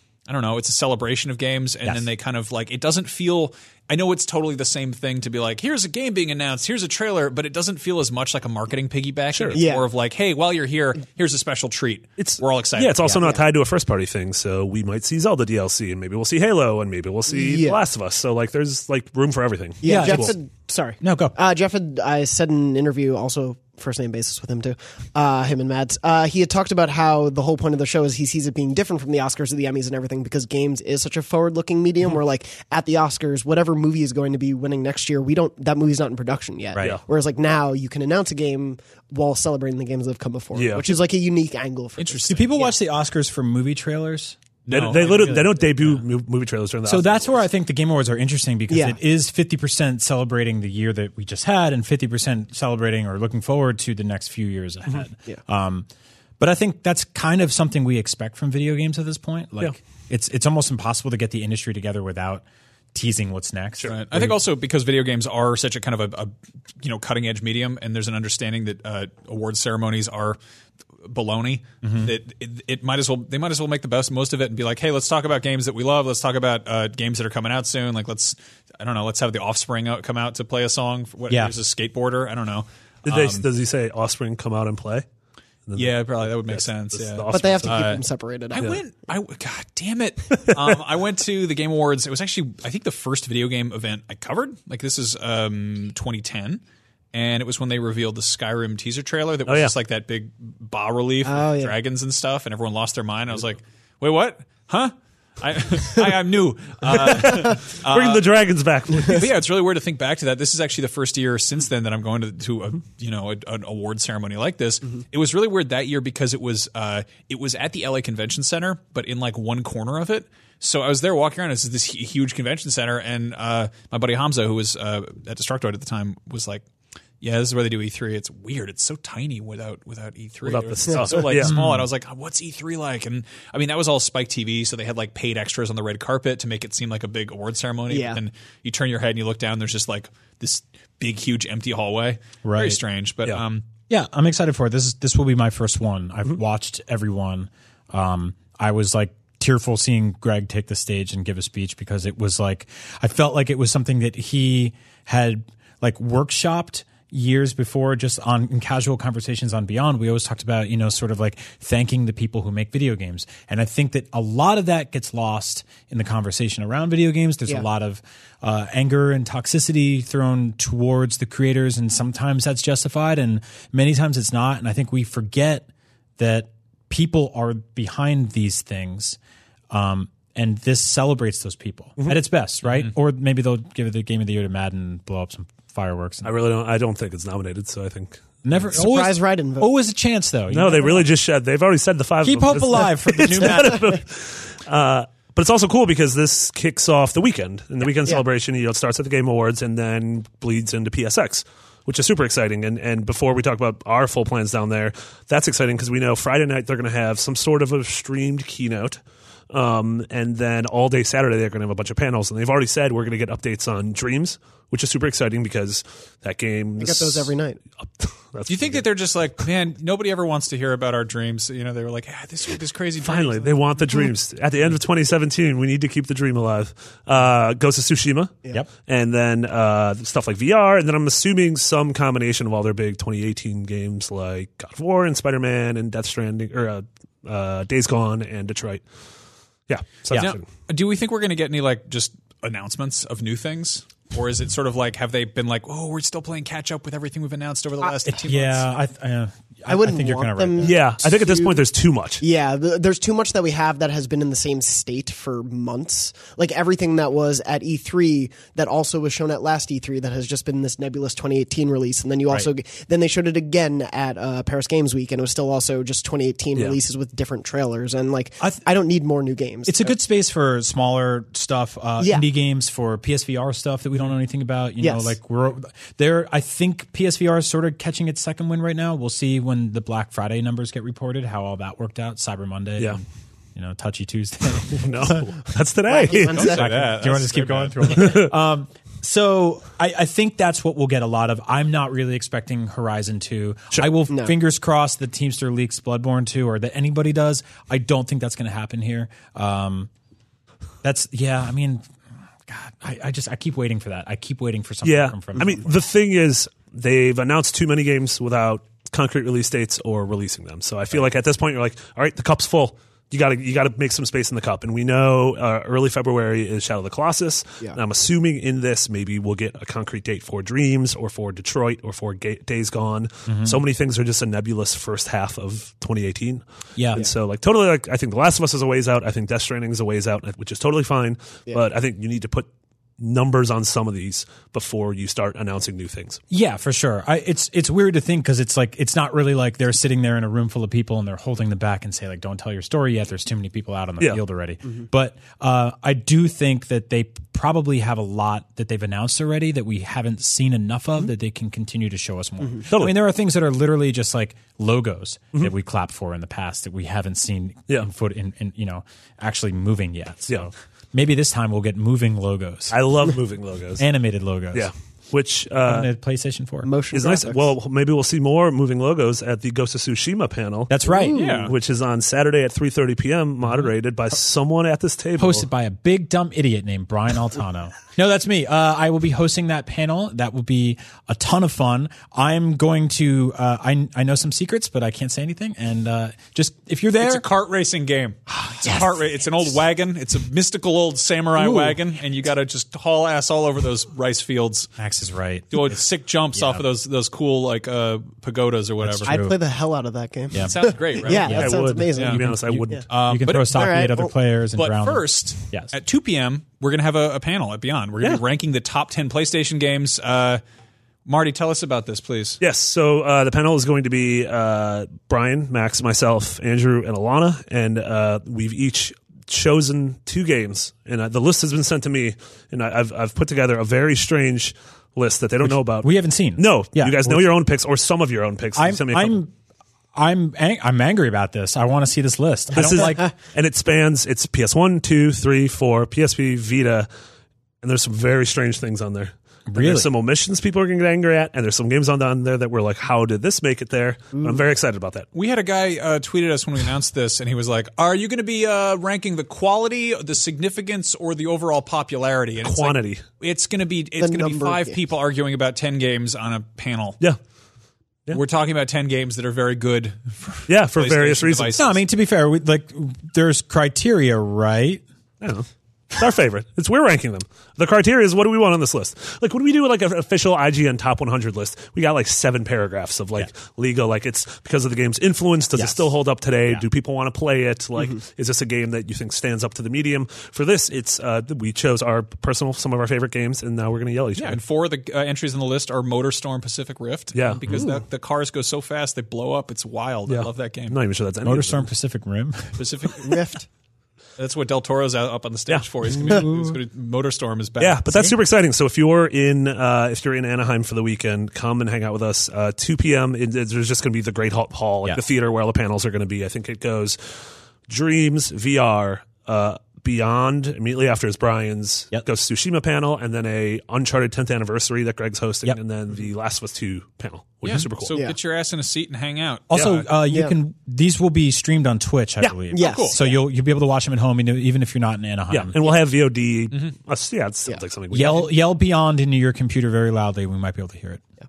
I don't know, it's a celebration of games, and then they kind of like it doesn't feel. I know it's totally the same thing to be like, here's a game being announced, here's a trailer, but it doesn't feel as much like a marketing piggyback. It's Yeah. more of like, hey, while you're here, here's a special treat. It's- we're all excited. Yeah, it's also not tied to a first party thing, so we might see Zelda DLC, and maybe we'll see Halo, and maybe we'll see The Yeah. Last of Us. So like, there's like room for everything. Yeah, Yeah, Jeff cool. said. Sorry, No, go. Uh, Jeff had. I said in an interview also first name basis with him too. Uh, him and Matt. Uh, he had talked about how the whole point of the show is he sees it being different from the Oscars or the Emmys and everything because games is such a forward-looking medium. Where like at the Oscars, whatever movie is going to be winning next year, we don't that movie's not in production yet. Yeah. Whereas like now you can announce a game while celebrating the games that have come before, Yeah. which is like a unique angle for interesting. Do people watch the Oscars for movie trailers? They, they literally they don't debut mo- movie trailers during the So Oscars. that's where I think the Game Awards are interesting because Yeah. it is 50% celebrating the year that we just had and 50% celebrating or looking forward to the next few years ahead. Um, but I think that's kind of something we expect from video games at this point. Like it's it's almost impossible to get the industry together without teasing what's next. Right. I think also because video games are such a kind of a, a you know cutting edge medium, and there's an understanding that uh, award ceremonies are baloney. Mm-hmm. That it, it might as well they might as well make the best most of it and be like, hey, let's talk about games that we love. Let's talk about uh, games that are coming out soon. Like let's I don't know, let's have the Offspring out, come out to play a song. For what, Yeah. here's a skateboarder. I don't know. Did Um, they, does he say offspring come out and play? Yeah, probably that would make sense. This is Yeah. the But they have to Offspring keep them separated. I went. I God damn it! Um, I went to the Game Awards. It was actually I think the first video game event I covered. Like this is um, 2010, and it was when they revealed the Skyrim teaser trailer that was yeah. just like that big bas relief Oh, with yeah. dragons and stuff, and everyone lost their mind. I was like, wait, what? Huh? I, I I'm new. Uh, stuff. Bring the dragons back. please. but yeah, it's really weird to think back to that. This is actually the first year since then that I'm going to, to a you know a, an award ceremony like this. Mm-hmm. It was really weird that year because it was uh, it was at the LA Convention Center, but in like one corner of it. So I was there walking around. It's this hu- huge convention center, and uh, my buddy Hamza, who was uh, at Destructoid at the time, was like. Yeah, this is where they do E3. It's weird. It's so tiny without without E3. Without the It's stuff. so like Yeah. Mm-hmm. small. And I was like, "Oh, what's E3 like? And I mean, that was all Spike TV, so they had like paid extras on the red carpet to make it seem like a big award ceremony. Yeah. And you turn your head and you look down, there's just like this big, huge empty hallway. Very Right. strange. But Yeah. um, Yeah, I'm excited for it. This is this will be my first one. I've watched everyone. Um, I was like tearful seeing Greg take the stage and give a speech because it was like I felt like it was something that he had like workshopped years before just on in casual conversations on beyond we always talked about you know sort of like thanking the people who make video games and i think that a lot of that gets lost in the conversation around video games there's Yeah. a lot of uh, anger and toxicity thrown towards the creators and sometimes that's justified and many times it's not and i think we forget that people are behind these things um, and this celebrates those people Mm-hmm. at its best right or maybe they'll give it the game of the year to madden and blow up some fireworks I really don't. I don't think it's nominated. So I think Never Surprise always, write-in vote. Always a chance though. You no. They really just shed. They've already said the five. keep of them. hope It's- uh, alive for the new map. But it's also cool because this kicks off the weekend, and the weekend Yeah. celebration you know it starts at the Game Awards and then bleeds into PSX, which is super exciting. And and before we talk about our full plans down there, that's exciting because we know Friday night they're going to have some sort of a streamed keynote. Um, and then all day Saturday they're going to have a bunch of panels, and they've already said we're going to get updates on Dreams, which is super exciting because that game. I get those every night. That's Do you think that they're just like, man, nobody ever wants to hear about our dreams? You know, they were like, ah, this this crazy. dreams." Finally, they want the dreams. At the end of 2017, we need to keep the dream alive. Uh, Ghost of Tsushima. Yep. And then uh, stuff like VR. And then I'm assuming some combination of all their big 2018 games like God of War and Spider Man and Death Stranding or uh, uh, Days Gone and Detroit. Yeah. So Now, do we think we're going to get any like just announcements of new things, or is it sort of like have they been like, oh, we're still playing catch up with everything we've announced over the last two months? yeah, I, th- uh, I, I wouldn't think you're want kind of right. them- there. Yeah. I think at this point, there's too much. Yeah, th- there's too much that we have that has been in the same state for months. Like everything that was at E3 that also was shown at last E3 that has just been this nebulous 2018 release, and then you also g- then they showed it again at uh, Paris Games Week, and it was still also just 2018 releases with different trailers. And like, I, th- don't need more new games. It's a good space for smaller stuff, uh, Yeah. indie games, for PSVR stuff that we don't know anything about. You know, Yes. like we're there. I think PSVR is sort of catching its second win right now. We'll see when the Black Friday numbers get reported how all that worked out. Cyber Monday, Yeah. and, you know, Touchy Tuesday. No. That's today. One Don't sec. say that. Do you That's want to just keep so going bad. through? them? um, so I, I think that's what we'll get a lot of. I'm not really expecting Horizon Two. I will fingers crossed that Teamster leaks Bloodborne Two or that anybody does. I don't think that's going to happen here. Um, that's yeah. I mean, God, I, I just I keep waiting for that. I keep waiting for something Yeah. to come from. I mean, the thing is, they've announced too many games without concrete release dates or releasing them. So I feel like at this point, you're like, all right, the cup's full. You gotta you gotta make some space in the cup, and we know uh, early February is Shadow of the Colossus. Yeah. And I'm assuming in this maybe we'll get a concrete date for Dreams or for Detroit or for Ga- Days Gone. Mm-hmm. So many things are just a nebulous first half of 2018. Yeah. and Yeah. so like totally like I think The Last of Us is a ways out. I think Death Stranding is a ways out, which is totally fine. But I think you need to put numbers on some of these before you start announcing new things. Yeah, for sure. I, it's it's weird to think because it's like it's not really like they're sitting there in a room full of people and they're holding them back and say like, "Don't tell your story yet." There's too many people out on the Yeah. Mm-hmm. field already. But uh, I do think that they probably have a lot that they've announced already that we haven't seen enough Mm-hmm. of that they can continue to show us more. I mean, there are things that are literally just like logos that we clapped for in the past that we haven't seen Mm-hmm. Yeah. in foot in, in you know actually moving yet. So Yeah. maybe this time we'll get moving logos, I love moving logos. animated logos. yeah, which On uh, the PlayStation 4. motion. is nice. graphics. Well, maybe we'll see more moving logos at the Ghost of Tsushima panel. That's right. Yeah. which is on Saturday at 3:30 p.m. moderated by someone at this table. Posted Uh-huh. by a big dumb idiot named Brian Altano. no, that's me. Uh, I will be hosting that panel. That will be a ton of fun. I'm going to. Uh, I I know some secrets, but I can't say anything. And uh, just if you're there, It's a cart racing game. It's a cart ra- It's an old wagon. It's a mystical old samurai wagon, and you got to just haul ass all over those rice fields. Max is right. Doing sick jumps off of those those cool like uh, pagodas or whatever. I'd play the hell out of that game. Yeah, It sounds great, right? yeah, that I sounds would. amazing. To be honest, I wouldn't. you can throw stock all right, at other well, players and But drown them. first, Yes. at 2 p.m., we're going to have a, a panel at Beyond. We're going to be ranking the top 10 PlayStation games. Uh, Marty, tell us about this, please. Yes. So uh, the panel is going to be uh, Brian, Max, myself, Andrew, and Alana, and uh, we've each chosen two games, and uh, the list has been sent to me, and I, I've I've put together a very strange list that they don't know about. we haven't seen. No, Yeah. you guys know Well, your own picks or some of your own picks. You I'm sent me a couple. I'm I'm ang- I'm angry about this. I want to see this list. I This don't is like. and it spans. It's PS1, 2, 3, 4, PSP, Vita, and there's some very strange things on there. And There's some omissions people are going to get angry at, and there's some games on down there that we're like, how did this make it there? I'm very excited about that. We had a guy uh, tweeted us when we announced this, and he was like, "Are you going to be uh, ranking the quality, the significance, or the overall popularity?" And it's like, Quantity. It's going to be it's going to be number of five games. people arguing about ten games on a panel. Yeah. We're talking about ten games that are very good. Yeah, for various PlayStation reasons. devices. No, I mean to be fair, we, like there's criteria, right? I don't know. It's our favorite. It's we're ranking them. The criteria is what do we want on this list? Like when we do like an official IGN top 100 list, we got like seven paragraphs of like Liga, like it's because of the game's influence. Does it still hold up today? Do people want to play it? Like, Mm-hmm. is this a game that you think stands up to the medium? For this, it's uh, we chose our personal some of our favorite games, and now we're gonna yell at each Yeah, other. and four of the uh, entries in the list are Motor Storm Pacific Rift. um, Yeah. because that, the cars go so fast they blow up. It's wild. I love that game. I'm not even sure that's any Motor of them. Storm Pacific Rim. Pacific. Rift. That's what Del Toro's out, up on the stage Yeah. for. He's gonna be, he's gonna, Motor Storm is back. Yeah, but that's super exciting. So if you're in uh, if you're in Anaheim for the weekend, come and hang out with us. Uh, 2 p.m. It, it- there's just going to be the Great Hall, hall like Yeah. the theater where all the panels are going to be. I think it goes Dreams VR. Uh, Beyond immediately after is Brian's Yep. Ghost of Tsushima panel, and then a Uncharted 10th anniversary that Greg's hosting, Yep. and then the Last of Us 2 panel, which Yeah. is super cool. So Yeah. get your ass in a seat and hang out. Also, uh, you Yeah. can these will be streamed on Twitch, I believe. Yes. Oh, cool. So you'll you'll be able to watch them at home, you know, even if you're not in Anaheim. yeah, and we'll have VOD. Mm-hmm. Us- yeah, it sounds like something. We yell yell beyond into your computer very loudly. We might be able to hear it.